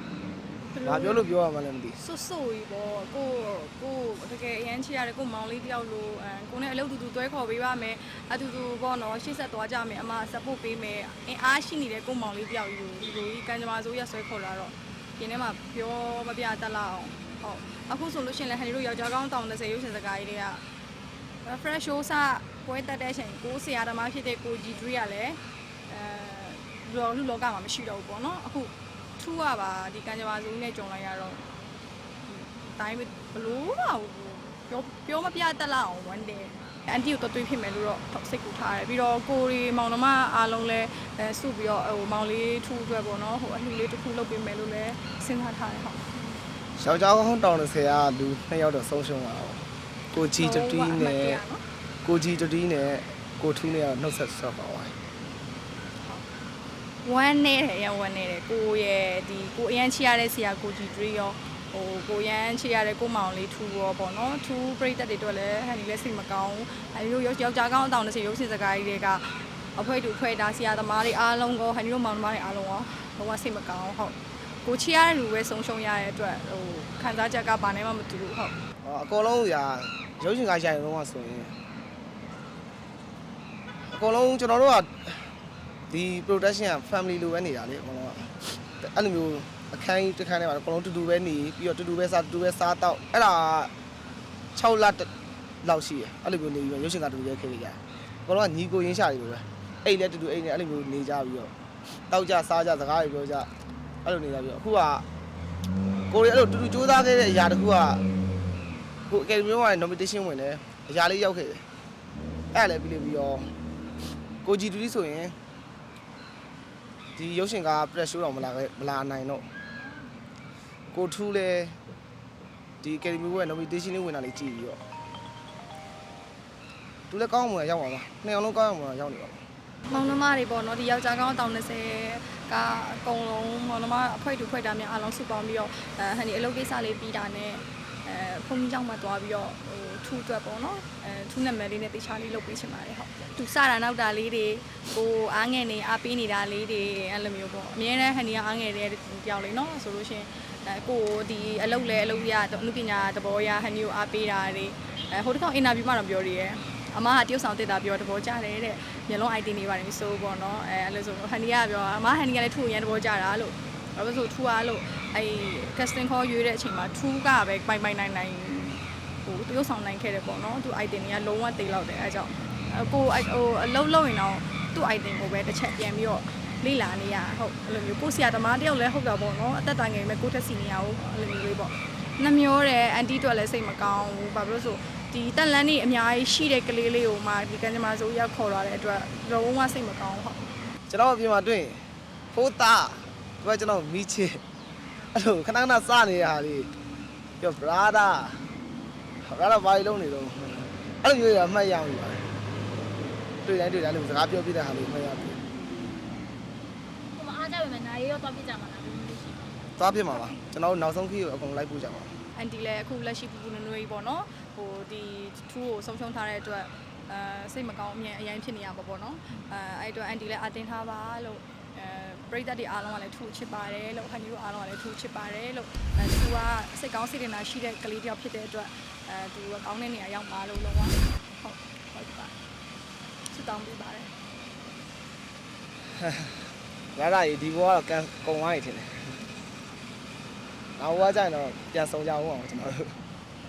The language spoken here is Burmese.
ဘာပြောလို့ပြောရမှလည်းမသိဆွတ်ဆွတ်ကြီးပေါ့ကိုကိုတကယ်အရန်ချရတဲ့ကိုမောင်လေးတယောက်လိုအဲကိုနဲ့အလုပ်တူတူတွဲခေါ်ပေးပါမယ်အတူတူပေါ့နော်ရှေ့ဆက်သွားကြမယ်အမ support ပေးမယ်အင်အားရှိနေတဲ့ကိုမောင်လေးတယောက်ယူဒီလိုကြီးကံကြမ္မာဆိုရဆွဲခေါ်လာတော့ဒီထဲမှာပြောမပြတတ်လောက်အောင်ဟုတ်အခုဆိုလို့ရှိရင်လည်းဟန်ဒီတို့ယောက်ျားကောင်းတောင်30ရုပ်ရှင်စကားကြီးတွေက fresh show စပွဲတက်တဲ့အချိန်ကိုဆရာသမားဖြစ်တဲ့ကိုကြီးတွေးရလဲအဲလောလူလောကမှာမရှိတော့ဘူးပေါ့နော်အခု ထူးရပါဒီကံကြမ္မာဆိုနဲ့ကြုံလိုက်ရတော့တိုင်းဘလို့ပါဘူးပြောပြောမပြတတ်လောက်အောင်ဝမ်းတယ်အန်တီကိုတော့တွေးဖြစ်မယ်လို့တော့စိတ်ကူထားတယ်ပြီးတော့ကိုရီမောင်နှမအားလုံးလဲအဲစုပြီးတော့ဟိုမောင်လေးထူအတွက်ပေါ့နော်ဟိုအလှလေးတစ်ခုလုပ်ပေးမယ်လို့လဲစဉ်းစားထားတယ်ဟုတ်ယောက်ျားကောင်းတောင်း30ကလူနှစ်ယောက်တော့ဆုံးရှုံးပါတော့ကိုကြီးတတီးနဲ့ကိုကြီးတတီးနဲ့ကိုထူးနဲ့ကတော့နှုတ်ဆက်ဆော့ပါသွားတယ် ဝမ်းနေတယ်ရဝမ်းနေတယ်ကိုရဲ့ဒီကိုအရန်ချရတဲ့ဆရာကိုကြီးတွေရောဟိုကိုရန်ချရတဲ့ကိုမောင်လေးထူရောပေါ့နော်ထူပြိတက်တွေတော့လဲဟန်ဒီလဲစိတ်မကောင်းအဲဒီလိုယောက်ျားကောင်းအတောင်တစ်စီရုပ်ရှင်စကားကြီးတွေကအဖွဲတူဖွဲတာဆရာသမားတွေအားလုံးကောဟန်ဒီလိုမောင်နှမတွေအားလုံးရောတော့စိတ်မကောင်းဟုတ်ကိုချရတဲ့လူပဲဆုံးရှုံးရတဲ့အတွက်ဟိုခံစားချက်ကဘာနဲ့မှမတူဘူးဟုတ်ဟောအကုန်လုံးရာရုပ်ရှင်ကားရိုက်တော့ဆိုရင်အကုန်လုံးကျွန်တော်တို့က ဒီ production က family လိုပဲနေတာလေအကုန်လုံးကအဲ့လိုမျိုးအခန်းကြီးတစ်ခန်းထဲမှာအကုန်လုံးတူတူပဲနေပြီးတော့တူတူပဲစားတူတူပဲစားတော့အဲ့ဒါ6လလောက်ရှိရအဲ့လိုမျိုးနေပြီးတော့ရုပ်ရှင်ကတူတူပဲခေခဲ့ကြတယ်အကုန်လုံးကညီကိုရင်းရှာတွေလိုပဲအိတ်လည်းတူတူအိတ်နဲ့အဲ့လိုမျိုးနေကြပြီးတော့တောက်ကြစားကြစကားတွေပြောကြအဲ့လိုနေကြပြီးတော့အခုကကိုရီအဲ့လိုတူတူစူးစမ်းခဲ့တဲ့အရာတခုကကိုအကယ်ဒမီမှာ nomination ဝင်တယ်အရာလေးရောက်ခဲ့တယ်အဲ့ဒါလည်းပြီးလို့ပြီးတော့ကိုဂျီတူဒီဆိုရင် ဒီရုပ်ရှင်က press show တော့မလာခဲ့မလာနိုင်တော့ကိုထူးလဲဒီအကယ်ဒမီရဲ့ nomination လေးဝင်တာလေးကြည့်ပြီးတော့သူလည်းကောင်းမှရောက်ပါပါနှစ်အောင်လုံးကောင်းမှရောက်နေပါပါမောင်နှမတွေပေါ့နော်ဒီယောက်ျားကောင်းတောင်30ကအကုန်လုံးမောင်နှမအဖွဲတူဖွဲတာများအားလုံးစုပေါင်းပြီးတော့အဲဟန်ဒီအလုပ်ကိစ္စလေးပြီးတာနဲ့ အဲဖုန်းကြီးကြောင့်မှသွားပြီးတော့ဟိုထူးအတွက်ပေါ့နော်အဲထူးနာမည်လေးနဲ့တေချာလေးလုပ်ပေးချင်ပါတယ်ဟုတ်သူစတာနောက်တာလေးတွေကိုအားငယ်နေအားပေးနေတာလေးတွေအဲ့လိုမျိုးပေါ့အများနဲ့ဟန်ဒီကအားငယ်တဲ့ကြောင်လေးနော်ဆိုလို့ရှိရင်အဲကိုဒီအလုပ်လဲအလုပ်ရအမှုပညာသဘောရဟန်ဒီကိုအားပေးတာတွေအဲဟိုတစ်ခေါက်အင်တာဗျူးမှတော့ပြောရည်အမကတရုတ်ဆောင်တက်တာပြောတဘောကြတယ်တဲ့မျက်လုံး ID နေပါတယ်ဆိုပေါ့နော်အဲအဲ့လိုဆိုဟန်နီကပြောအမဟန်နီကလည်းထူရန်တဘောကြတာလို့ဘာလို့ဆိုထူအားလို့ အဲ casting call ရွေးတဲ့အချိန်မှာထူကပဲပိုင်ပိုင်နိုင်နိုင်ဟိုတရုတ်ဆောင်နိုင်ခဲ့တယ်ပေါ့နော်သူ ID တွေကလုံးဝတိတ်လောက်တယ်အဲကြောင့်ကိုဟိုအလုံးလုံးရင်တော့သူ့ ID ကိုပဲတစ်ချက်ပြန်ပြီးတော့လေ့လာနေရဟုတ်အဲ့လိုမျိုးကိုဆရာသမားတယောက်လည်းဟုတ်တာပေါ့နော်အသက်တိုင်ငယ်မဲ့ကိုထက်စီနေရအောင်အဲ့လိုမျိုးလေးပေါ့နှမျောတယ်အန်တီတို့လည်းစိတ်မကောင်းဘူးဘာလို့လဲဆိုဒီတက်လန်းနေအများကြီးရှိတဲ့ကလေးလေးကိုမှဒီကံကြမ္မာဆိုရောက်ခေါ်လာတဲ့အတွက်လုံးဝစိတ်မကောင်းဟုတ်ကျွန်တော်အပြင်မှာတွေ့ရင်ဖိုးသားသူကကျွန်တော်မိချစ် အဲ့လိုခဏခဏစနေတဲ့ဟာလေးပြော brother brother ဘာလို့လုံးနေတော့အဲ့လိုမျိုးရအမှတ်ရအောင်ယူပါတယ်တွေ့တိုင်းတွေ့တိုင်းလည်းစကားပြောပြတဲ့ဟာလေးမှတ်ရပြီဟိုမှာအားကြပဲမယ်နာရီရောတော့ပြကြမှာလားဘယ်လိုရှိလဲသွားပြမှာပါကျွန်တော်တို့နောက်ဆုံးခီးကိုအကုန်လိုက်ပို့ကြပါအန်တီလည်းအခုလက်ရှိပူပူနွေ့နွေ့ကြီးပေါ့နော်ဟိုဒီထူးကိုဆုံးရှုံးထားတဲ့အတွက်အဲစိတ်မကောင်းအမြင်အရင်ဖြစ်နေရပါပေါ့နော်အဲအဲ့အတွက်အန်တီလည်းအတင်းထားပါလို့ အဲပရိသတ်တွေအားလုံးကလည်းထူးချစ်ပါတယ်လို့ခဏတို့အားလုံးကလည်းထူးချစ်ပါတယ်လို့အဲသူကစိတ်ကောင်းစိတ်တင်တာရှိတဲ့ကလေးတစ်ယောက်ဖြစ်တဲ့အတွက်အဲသူကကောင်းတဲ့နေရာရောက်ပါလို့လုံးဝဟုတ်ဟုတ်ပါဆုတောင်းပေးပါတယ်ရရကြီးဒီဘောကတော့ကန်ကုံသွားရထင်တယ်နောက်ဘွားကျရင်တော့ပြန်ဆောင်ကြအောင်အောင်ကျွန်တော်တို့